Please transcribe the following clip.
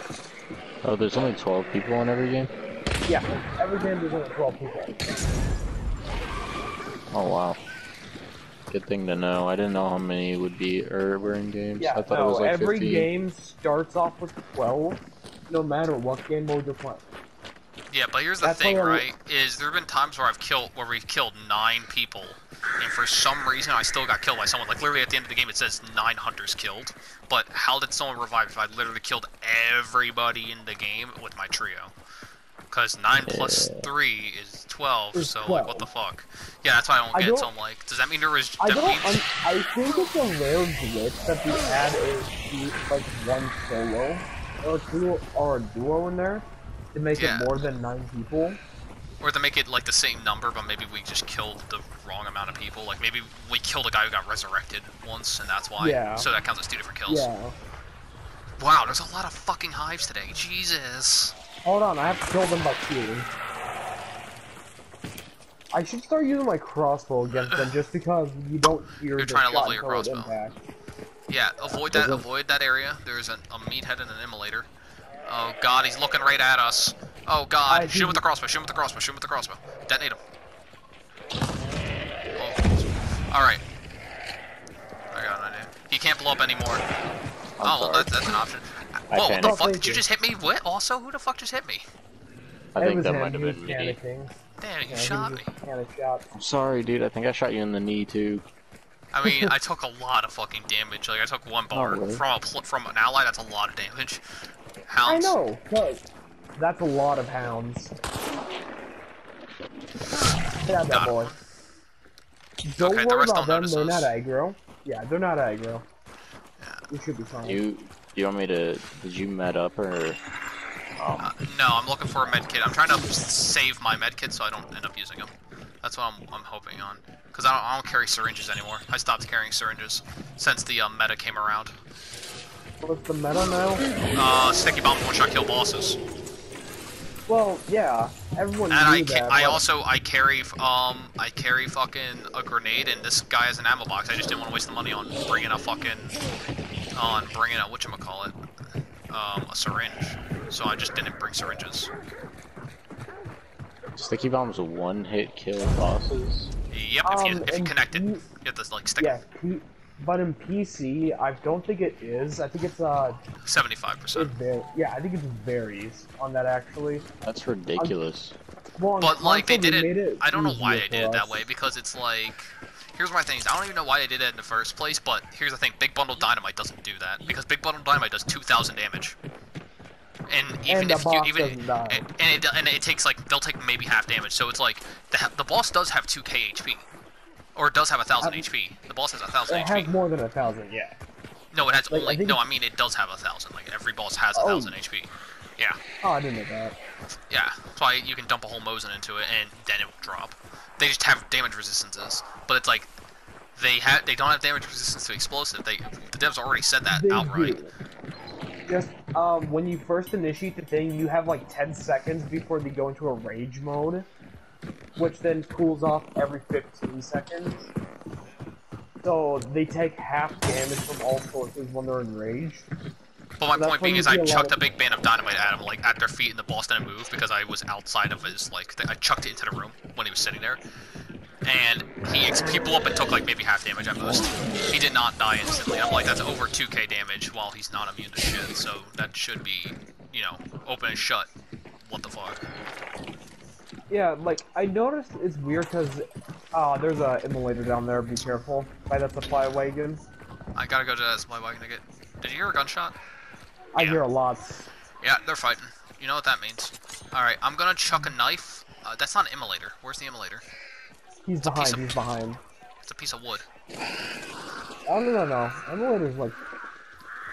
Oh, there's only 12 people in every game? Yeah, every game there's only 12 people. Oh, wow. Good thing to know. I didn't know how many would be er, were in games. Yeah, I thought no, it was like every 15. game starts off with 12, no matter what game mode you're playing. Yeah, but here's the That's thing, right? Is there have been times where I've killed, where we've killed nine people, and for some reason I still got killed by someone. Like literally at the end of the game, it says nine hunters killed. But how did someone revive if I literally killed everybody in the game with my trio? Because nine Yeah. three is twelve. Is so like, what the fuck? Yeah, that's why I don't I get. don't- so I'm like, does that mean there was? I don't. means, I think it's a rare glitch that they add a like one solo or two or a duo in there to make Yeah. it more than nine people. or to make it like the same number, but maybe we just killed the wrong amount of people. Like maybe we killed a guy who got resurrected once, and that's why. Yeah. So that counts as two different kills. Yeah. Wow, there's a lot of fucking hives today. Jesus. Hold on, I have to kill them by two. I should start using my crossbow against them just because you don't hear You're the trying to level your crossbow. impacts. Yeah, avoid that. Avoid that area. There's an, a meathead and an immolator. Oh god, he's looking right at us. Oh god, I shoot him with the crossbow. Shoot him with the crossbow. Shoot him with the crossbow. Detonate him. Oh. All right. I got an idea. He can't blow up anymore. oh, well, that, that's an option. I Whoa, what the panicked. fuck? Did you you. just hit me? What? Also, who the fuck just hit me? I think was that him, might have he was been me. Damn, you Yeah, shot he me. was panic shot. I'm sorry, dude. I think I shot you in the knee, too. I mean, I took a lot of fucking damage. Like, I took one bar really? from a pl- from an ally. That's a lot of damage. Hounds. I know, but that's a lot of hounds. Yeah, Got that boy. Don't Okay, worry rest about them, they're notice not us. aggro. Yeah, they're not aggro. We should be fine. You, you want me to? Did you med up or? Um, Uh, no, I'm looking for a med kit. I'm trying to save my med kit so I don't end up using them. That's what I'm, I'm hoping on. Because I don't, I don't carry syringes anymore. I stopped carrying syringes since the um, meta came around. What's the meta now? Uh, sticky bomb one shot kill bosses. Well, yeah, everyone And I, that. I also I carry um I carry fucking a grenade and this guy has an ammo box. I just didn't want to waste the money on bringing a fucking on bringing a what call it um a syringe. So I just didn't bring syringes. Sticky bombs a one-hit kill bosses. Yep, if you Um, if you connect it, you- you have to like stick Yeah, P- but in PC, I don't think it is. I think it's uh, Seventy-five percent. Yeah, I think it varies on that actually. That's ridiculous. Well, But like they did they it, I don't know why easier they did for it that way because it's like, here's my thing. I don't even know why they did it in the first place. But here's the thing: Big Bundle Dynamite doesn't do that because Big Bundle Dynamite does 2,000 damage. And even And if you even and, and it and it takes like they'll take maybe half damage. So it's like the the boss does have 2k HP, or it does have a thousand Um, HP. The boss has a thousand It HP. has more than a thousand, yeah. no, it has like, only think no. I mean it does have a thousand. Like every boss has a Oh. thousand HP. Yeah. Oh, I didn't know that. Yeah, that's why you can dump a whole Mosin into it and then it will drop. They just have damage resistances, but it's like they have they don't have damage resistance to explosive. They the devs already said that They outright. do. Just um, when you first initiate the thing, you have like 10 seconds before they go into a rage mode, which then cools off every 15 seconds. So they take half damage from all sources when they're enraged. But my point being is I see a lot chucked a big band of dynamite at him, like at their feet, and the boss didn't move because I was outside of his like. I chucked it into the room when he was sitting there, and he he blew up and took like maybe half damage at most. He did not die instantly. I'm like, that's over 2k damage while he's not immune to shit, so that should be, you know, open and shut. What the fuck? Yeah, like I noticed it's weird because uh, there's a immolator down there. Be careful by that supply wagon. I gotta go to that supply wagon to get. Did you hear a gunshot? I Yeah. hear a lot. Yeah, they're fighting. You know what that means. Alright, I'm gonna chuck a knife. Uh, that's not an immolator. Where's the immolator? He's piece behind. He's behind. It's a piece of wood. Oh no no no! Immolator's like.